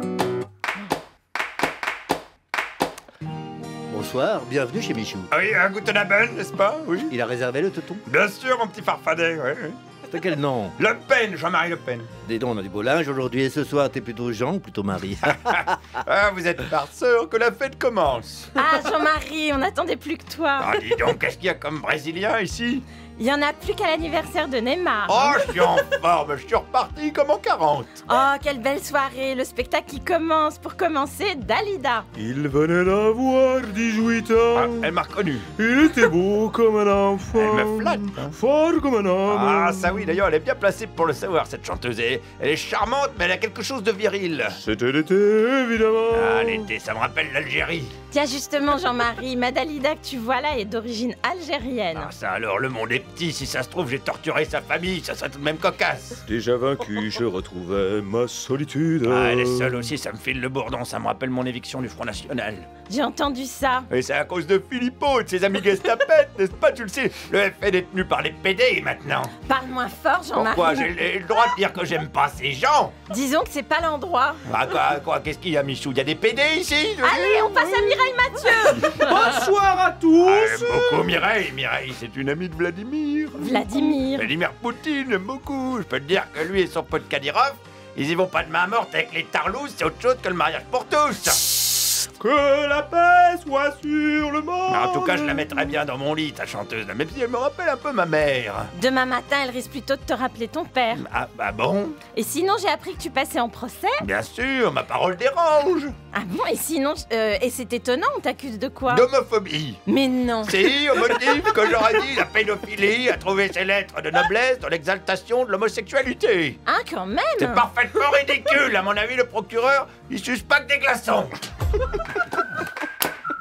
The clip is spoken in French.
Bonsoir, bienvenue chez Michou. Ah oui, un Abend, n'est-ce pas? Oui. Il a réservé le teuton Bien sûr, mon petit farfadet, ouais. T'as quel nom Le Pen, Jean-Marie Le Pen. Dis donc, on a du beau linge aujourd'hui et ce soir, t'es plutôt Jean ou plutôt Marie Ah, vous êtes farceur que la fête commence. Ah, Jean-Marie, on attendait plus que toi. Ah, dis donc, qu'est-ce qu'il y a comme Brésilien ici? Il y en a plus qu'à l'anniversaire de Neymar. Oh, je suis en forme, je suis reparti comme en 40. Oh, quelle belle soirée. Le spectacle qui commence. Pour commencer, Dalida. Il venait d'avoir 18 Ah, ans. elle m'a reconnu. Il était beau comme un enfant. Elle me flatte, hein. Fort comme un homme. Ah, ça oui, d'ailleurs, elle est bien placée pour le savoir, cette chanteuse. Elle elle est charmante, mais elle a quelque chose de viril. C'était l'été, évidemment. Ah, l'été, ça me rappelle l'Algérie. Tiens, justement, Jean-Marie, ma Dalida que tu vois là est d'origine algérienne. Ah, ça alors, le monde est petit. Si ça se trouve, j'ai torturé sa famille, ça serait tout de même cocasse. Déjà vaincu, je retrouvais ma solitude. Ah, elle est seule aussi, ça me file le bourdon, ça me rappelle mon éviction du Front National. J'ai entendu ça. Et c'est à cause de Philippot et de ses amis Gestapettes, n'est-ce pas, tu le sais? Le FN est tenu par les PD maintenant. Parle fort, Pourquoi Jean-Marie. J'ai le droit de dire que j'aime pas ces gens Disons que c'est pas l'endroit. Ah quoi, quoi qu'est-ce qu'il y a, Michou? Il y a des PD ici Allez, on passe à Mireille Mathieu. Bonsoir à tous. Ah, j'aime beaucoup Mireille. Mireille, c'est une amie de Vladimir. Vladimir. Vladimir Poutine, j'aime beaucoup. Je peux te dire que lui et son pote Kadyrov, ils y vont pas de main morte avec les tarlousses, c'est autre chose que le mariage pour tous. Que la paix soit sur le monde. Mais en tout cas, je la mettrais bien dans mon lit, ta chanteuse. Même si elle me rappelle un peu ma mère. Demain matin, elle risque plutôt de te rappeler ton père. Ah, bah bon Et sinon, j'ai appris que tu passais en procès. Bien sûr, ma parole dérange. Ah bon Et sinon, euh, et c'est étonnant, on t'accuse de quoi? D'homophobie. Mais non. Si, au motif que j'aurais dit la pédophilie a trouvé ses lettres de noblesse dans l'exaltation de l'homosexualité. Ah, quand même. C'est parfaitement ridicule. À mon avis, le procureur, il suce pas que des glaçons.